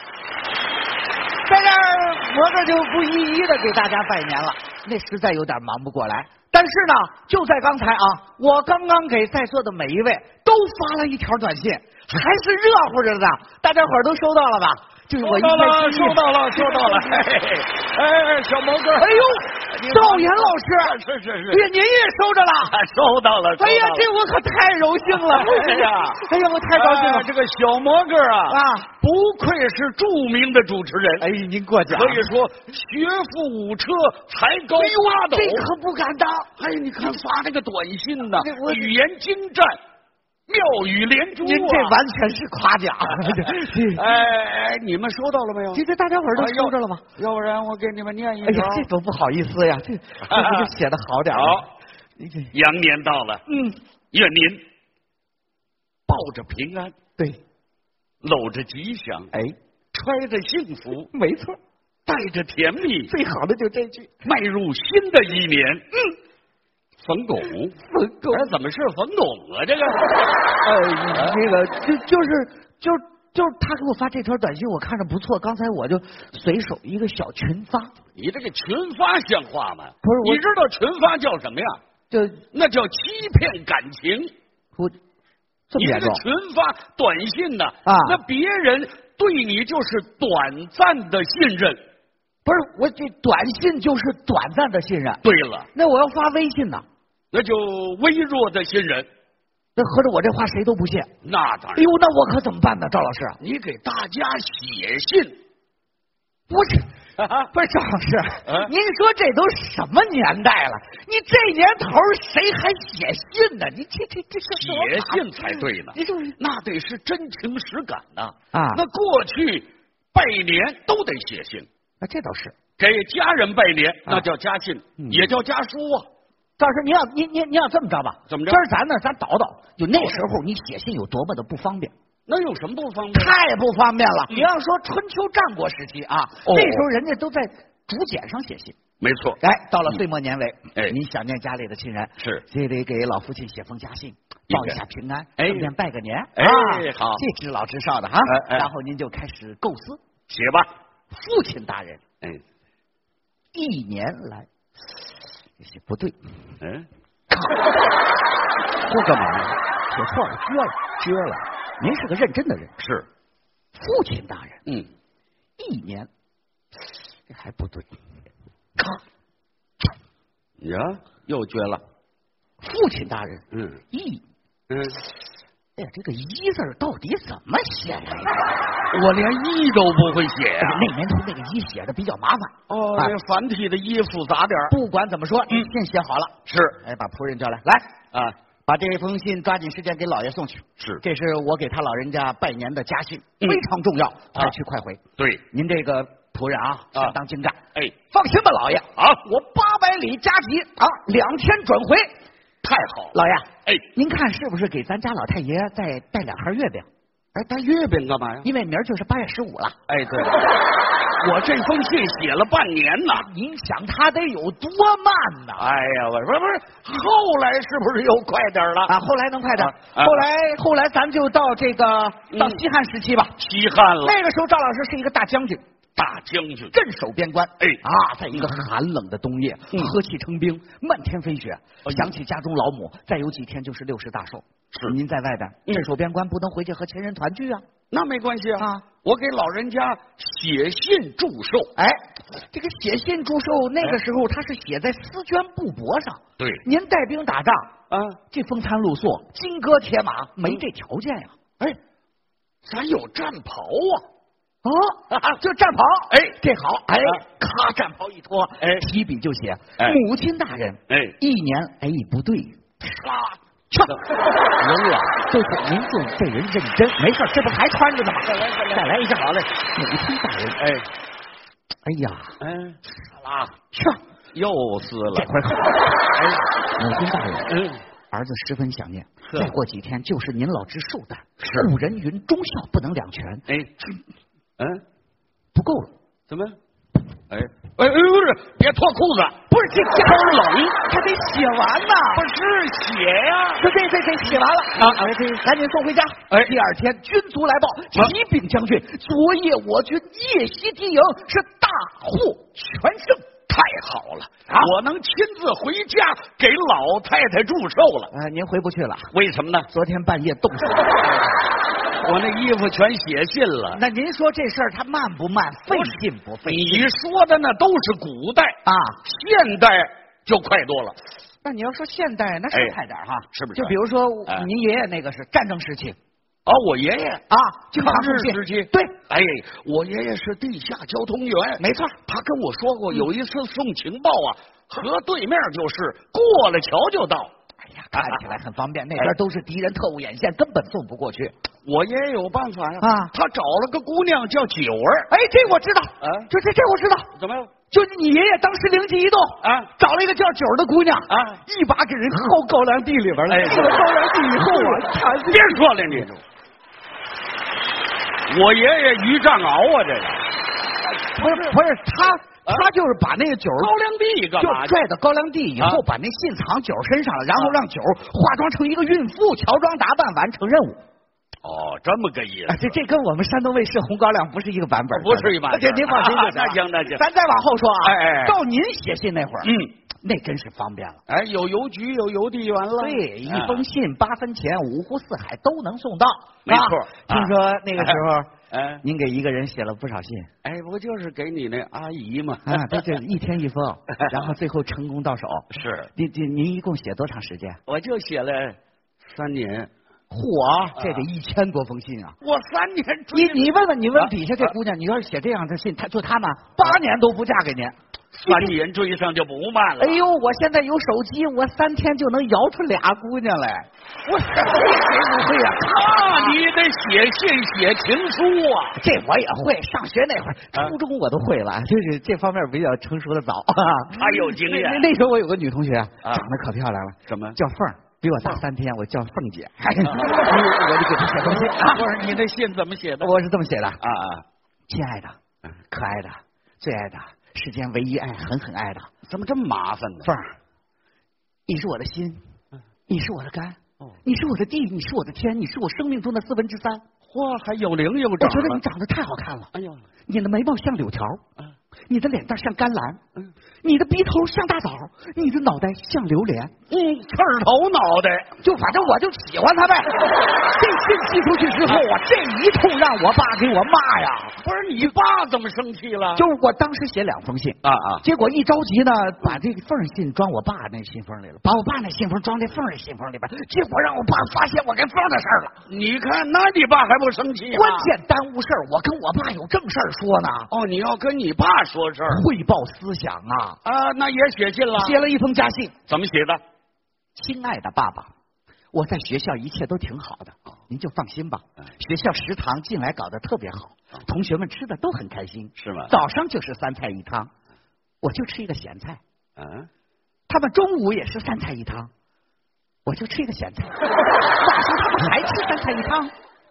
在这儿，摩哥就不一一的给大家拜年了，那实在有点忙不过来。但是呢，就在刚才啊，我刚刚给在座的每一位都发了一条短信，还是热乎着的，大家伙儿都收到了吧？就是我一收到了，边收到了，收到 了。嘿嘿嘿哎，哎小毛 哥，哎呦你，赵岩老师，是是是，也您也收着了。 收到了。收到了哎呀，这我可太荣幸了！哎呀哎呀，我太高兴了哎！这个小毛哥啊，啊不愧是著名的主持人，哎，您过奖可以说学富五车，才高哎呦八斗。这可不敢当。哎，你看发那个短信呢这哎我，语言精湛，妙语连珠啊。您这完全是夸奖。啊 哎哎，你们收到了没有？这这大家伙儿都收着了吗？哎要要不然我给你们念一哎条呀。，这多不好意思呀！这 这不就写的好点儿吗好？羊年到了，嗯，愿您抱着平安，对，搂着吉祥，哎，揣着幸福，没错儿，带着甜蜜，最好的就这句。迈入新的一年。嗯，冯巩，冯巩哎，怎么是冯巩啊？这个， 哎，那个就就是就就是他给我发这条短信，我看着不错，刚才我就随手一个小群发，你这个群发像话吗？不是我你知道群发叫什么呀？就那叫欺骗感情。我这么你这严个重？群发短信呢？啊那别人对你就是短暂的信任。不是，我这短信就是短暂的信任。对了，那我要发微信呢？那就微弱的信任。那合着我这话谁都不信。那当哎然，呦，那我可怎么办呢，赵老师？啊你给大家写信，不是，不是赵老师，啊嗯您说这都什么年代了？你这年头儿谁还写信呢？你这这这这写信才对呢你这那得是真情实感呐、啊那过去拜年都得写信，那啊这倒是，给家人拜年啊那叫家信，嗯也叫家书啊。赵老师，您要您您您要这么着吧？怎么着今儿咱呢，咱倒倒，就那时候你写信有多么的不方便。那有什么不方便？太不方便了。嗯你要说春秋战国时期啊，哦那时候人家都在竹简上写信。没错，哎，到了岁末年尾，嗯哎你想念家里的亲人，是这得给老父亲写封家信，应报该一下平安，哎顺便拜个年，哎啊好这知老知少的哈哎，哎然后您就开始构思。写吧。父亲大人嗯一年来，这是不对， 嗯，说干嘛呢？写错了，撅了，撅了。您是个认真的人，是，父亲大人嗯，一年，这还不对，呀，又撅了。父亲大人嗯一嗯，哎呀，这个“一”字儿到底怎么写来着？我连一都不会写呀、那年头那个“一”写的比较麻烦，哦，啊这繁体的一复杂点儿。不管怎么说，你信写好了。是哎，把仆人叫来，来啊，把这封信抓紧时间给老爷送去。是这是我给他老人家拜年的家信，嗯非常重要，快去快回。对，您这个仆人啊，啊相当精湛。哎，放心吧，老爷，好，我八百里加急啊，两天转回。太好了。老爷，哎，您看是不是给咱家老太爷再带两盒月饼？哎，带月饼干嘛呀？因为明儿就是八月十五了。哎，对，我这封信写了半年呢。您想他得有多慢呐？哎呀，我说不是，后来是不是又快点儿了？啊，后来能快点儿，啊啊后来后来咱就到这个到嗯西汉时期吧。稀罕了，那个时候赵老师是一个大将军，大将军。镇守边关。哎啊，在一个寒冷的冬夜，嗯哎呵气成冰，漫天飞雪。呦想起家中老母，再有几天就是六十大寿。是您在外边嗯镇守边关，不能回去和亲人团聚啊。那没关系啊，我给老人家写信祝寿。哎，这个写信祝寿，那哎个时候他是写在丝绢布帛上。对您带兵打仗，啊，这风餐露宿、金戈铁马，没这条件呀、哎，咱有战袍啊，哦，就战袍，哎这好，哎啊，咔，战袍一脱，哎提笔就写，哎母亲大人，哎一年，哎，不对，杀。去，人了，就是您就这人认真，没事，这不还穿着呢吗？再来再来再来一下，好嘞，母亲大人，哎，哎呀，嗯，死了，去，又死这了。回好，哎，母亲大人，嗯，儿子十分想念，是再过几天就是您老之寿诞，是古人云忠孝不能两全，哎，嗯，不够了，怎么？哎，哎哎，不是，别脱裤子，不是这家天儿冷，他得写完呐。不是血呀、这这这这写完了啊啊！这赶紧送回家。哎第二天军卒来报，啊启禀将军，昨夜我军夜袭敌营，是大获全胜。啊太好了、我能亲自回家给老太太祝寿了。啊，您回不去了，为什么呢？昨天半夜冻 死。我那衣服全写信了。那您说这事儿他慢不慢，费劲不费你劲说的那都是古代，啊？现代就快多了。那你要说现代，那是哎快点儿哈，是不是就比如说哎您爷爷那个是战争时期啊，我爷爷啊，经常抗送日信时期，对，哎，我爷爷是地下交通员，没错嗯儿。他跟我说过，有一次送情报啊，河对面就是，过了桥就到。哎呀，看起来很方哎便，那边都是敌人特务眼线，根本送不过去。我爷爷有办法呀、啊他找了个姑娘叫九儿，哎，这我知道，啊这这这我知道，怎么样？就你爷爷当时灵机一动啊找了一个叫九儿的姑娘啊一把给人薅高粱地里边了。哎进了高粱地以后 啊，看别说了你，我爷爷于占鳌啊，这个不是不是他。他就是把那个九儿高粱地啊干就嘛去？拽到高粱地以后啊，把那信藏九儿身上了，然后让九儿化妆成一个孕妇，乔装打扮完成任务。哦，这么个意啊，思。这这跟我们山东卫视红高粱不是一个版本的，不是一版本啊这您放心就那行那行咱再往后说啊，哎哎哎到您写信那会儿，嗯，那真是方便了。哎，有邮局，有邮递员了。对，一啊封信八分钱，五湖四海都能送到。没啊错听说那个时候，哎您给一个人写了不少 信哎，不就是给你那阿姨吗？啊，这就一天一封，然后最后成功到手。 是，您您您一共写多长时间？我就写了三年，嚯，这得一千多封信啊！我三年啊追你你问问你问啊底下这姑娘，你要是写这样的信，她就她呢，啊八年都不嫁给您。三年追上就不慢了。哎呦，我现在有手机，我三天就能摇出俩姑娘来。 我这谁不会啊呀、那啊你得写信写情书啊！这我也会，上学那会儿，啊初中我都会了，就是这方面比较成熟的 早。哎他有经验那那那时候我有个女同学，长得可漂亮了，怎么叫凤儿，比我大三天，我叫凤姐。啊哎 我就给她写封信啊，不是你那信怎么写的？我是这么写的：啊啊！亲爱的，可爱的，最爱的，世间唯一爱，狠狠爱的怎么这么麻烦呢？凤儿，你是我的心，你是我的肝嗯哦，你是我的地，你是我的天，你是我生命中的四分之三。嚯，还有零有我整觉得了你长得太好看了，哎呦，你的眉毛像柳条，嗯你的脸蛋像甘蓝，嗯你的鼻头像大枣，你的脑袋像榴莲。嗯，刺儿头脑袋，就反正我就喜欢 他呗。这信寄出去之后啊，这一通让我爸给我骂呀。不是你爸怎么生气了？就是我当时写两封信，啊啊！结果一着急呢，把这个缝儿信装我爸那信封里了，把我爸那信封装这缝儿的信封里边，结果让我爸发现我跟缝儿的事儿了。你看，那你爸还不生气吗？关键耽误事儿，我跟我爸有正事儿说呢，哦，你要跟你爸说事儿汇报思想啊，啊？那也写信了？写了一封家信。怎么写的？亲爱的爸爸，我在学校一切都挺好的，您就放心吧嗯。学校食堂近来搞得特别好，同学们吃的都很开心。是吗早上就是三菜一汤，我就吃一个咸菜。嗯，他们中午也是三菜一汤，我就吃一个咸菜。晚上他们还吃三菜一汤，